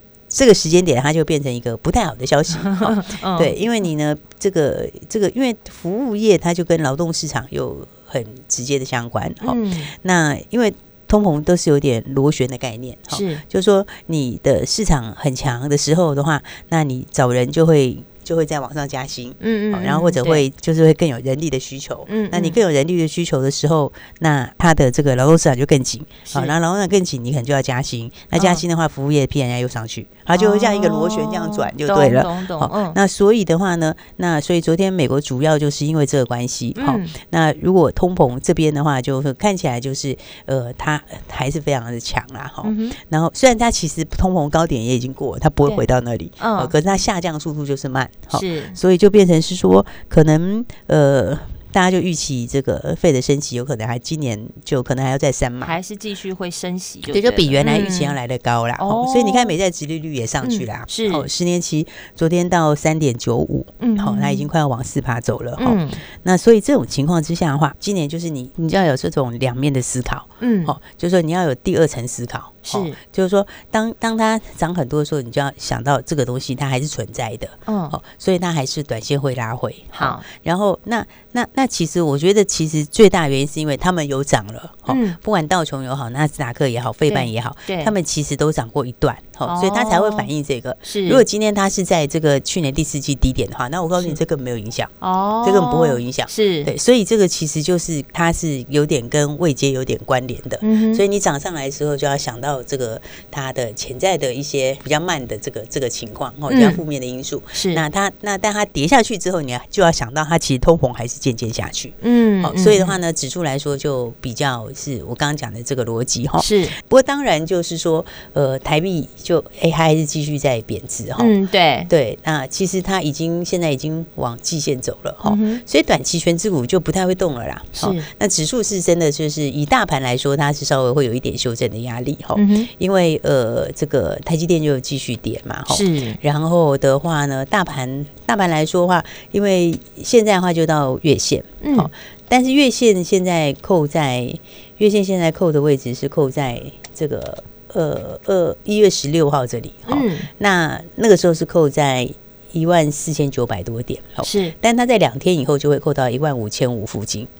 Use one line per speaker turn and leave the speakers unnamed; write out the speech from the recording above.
这个时间点，它就变成一个不太好的 消息。哈
嗯
对，因为你呢，这个这个，因为服务业它就跟劳动市场有很直接的相关。哈。
嗯
那因为通膨都是有点螺旋的概念，哈，
是
就是说你的市场很强的时候的话，那你找人就会就会再往上加薪。
嗯
好然后或者会就是会更有人力的需求，
嗯
那你
嗯
更有人力的需求的时候，那它的这个劳动市场就更紧，好，
是
然后劳动市场更紧，你可能就要加薪，那加
嗯
薪的话，服务业 P N I 又上去，它就会像一个螺旋这样转就对了。
嗯懂懂
好
懂，嗯
那所以的话呢，那所以昨天美国主要就是因为这个关系，好，
嗯
那如果通膨这边的话，就是看起来就是呃，它还是非常的强啦哈。
嗯哼
然后虽然它其实通膨高点也已经过了，它不会
对
回到那里，
嗯
呃可是它下降速度就是慢哈，
是
所以就变成是说可能呃。大家就预期这个费的升息有可能还今年就可能还要再三嘛，
还是继续会升息就
对，
对，嗯
就比原来预期要。来的高啦。
哦
哦，所以你看美债殖利率也上去啦
嗯，是
哦，十年期昨天到三点九五，
嗯
好，它已经快要往四趴走了哈。
嗯
那所以这种情况之下的话，今年就是你，你就要有这种两面的思考，
嗯，
哦，就是说你要有第二层思考，
是
哦就是说当当它涨很多的时候，你就要想到这个东西它还是存在的，
嗯，
哦，所以它还是短线会拉回。哦，
好，
然后那那那其实我觉得其实最大原因是因为他们有涨了，哦，
嗯
不管道琼也好，纳斯达克也好，费半也好，
对，
他们其实都涨过一段，
哦
哦，所以它才会反映这个。
是
如果今天它是在这个去年第四季低点的话，那我告诉你，
是
这根本没有影响，
哦，
这根本不会有影响。
是，
对，所以这个其实就是它是有点跟位阶有点关联的。
嗯哼，
所以你涨上来之后，就要想到这个它的潜在的一些比较慢的这个这个情况，哦，比较
嗯
负面的因素。
是
那它那但它跌下去之后，你就要想到它其实通膨还是渐渐下去。
嗯
哦，所以的话呢，指数来说就比较是我刚刚讲的这个逻辑哈。
是，
不过当然就是说，呃，台币就哎它还是继续在贬值哈。
嗯，对，
对，那其实它已经现在已经往季线走了哈。
嗯哼
所以短期全指股就不太会动了啦。
是
哦那指数是真的就是以大盘来说，它是稍微会有一点修正的压力哈、哦
嗯哼，
因为呃，这个台积电就继续跌嘛哈、哦
是，
然后的话呢，大盘大盘来说的话，因为现在的话就到月线，
嗯
好但是月线现在扣在月线现在扣的位置是扣在这个呃呃一月十六号这里哈、哦
嗯，
那那个时候是扣在一万四千九百多点，哦
是，
但它在两天以后就会扣到一万五千五附近，